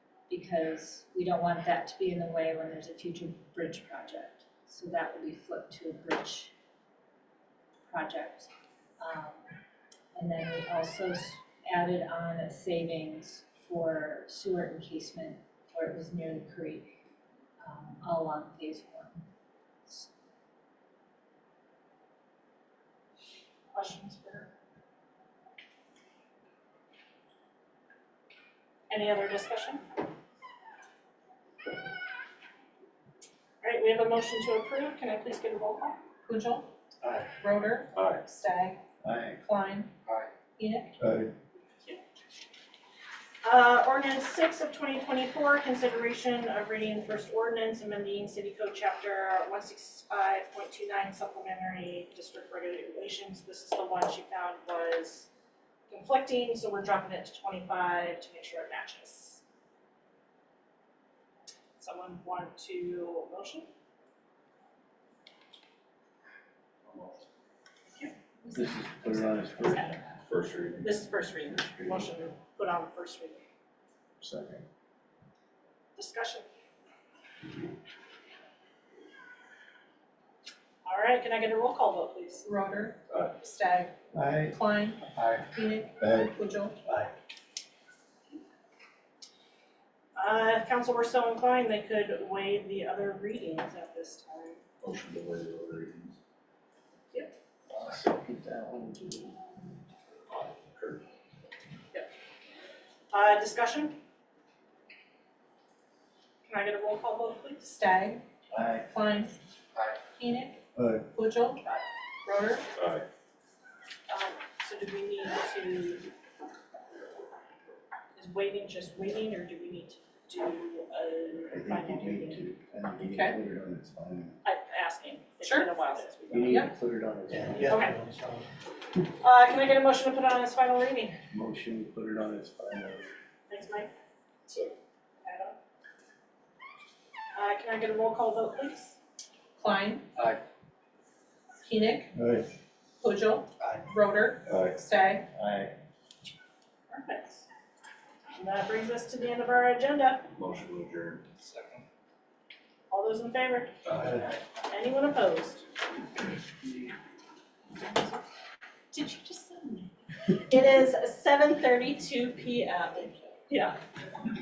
because we don't want that to be in the way when there's a future bridge project. So that will be flipped to a bridge project. Um, and then we also s- added on a savings for sewer encasement where it was near the creek, um, all along phase one. questions for her? Any other discussion? Alright, we have a motion to approve, can I please get a roll call? Pujol. Aye. Roder. Aye. Stagg. Aye. Klein. Aye. Enoch. Aye. Uh, ordinance six of twenty twenty-four, consideration of reading first ordinance amending city code chapter one sixty-five point two nine supplementary district regulations. This is the one she found was conflicting, so we're dropping it to twenty-five to make sure it matches. Someone want to motion? This is put it on his first, First reading. This is first reading, First reading. motion to put on first reading, Second. discussion. All right, can I get a roll call vote, please? Roder. Aye. Stagg. aye, Klein. Aye. Enoch. aye, Pujol. Uh, if council were so inclined, they could waive the other readings at this time. Motion to waive the other readings. get that one too. Kurt. Uh, discussion? Can I get a roll call vote, please? Stagg. Aye, Klein. Aye. Enoch. aye, Pujol. Roder. Aye. Um, so do we need to, is waiting just waiting, or do we need to do uh, I a final think you need reading? to, and you need to Okay. put it on its final. I'm asking, it's been a while since You we've need done to put it on its final. Okay. it. Uh, can I get a motion to put on its final reading? Motion, put it on its final. Thanks, Mike. Second. Adam? Uh, can I get a roll call vote, please? Klein. Aye. Enoch. Aye. Pujol. Aye. Roder. Aye. Stagg. Aye. Perfect. And that brings us to the end of our agenda. Motion to adjourn. Second. All those in favor? Aye. Anyone opposed? Did you just send me? It is seven thirty-two P M. Yeah.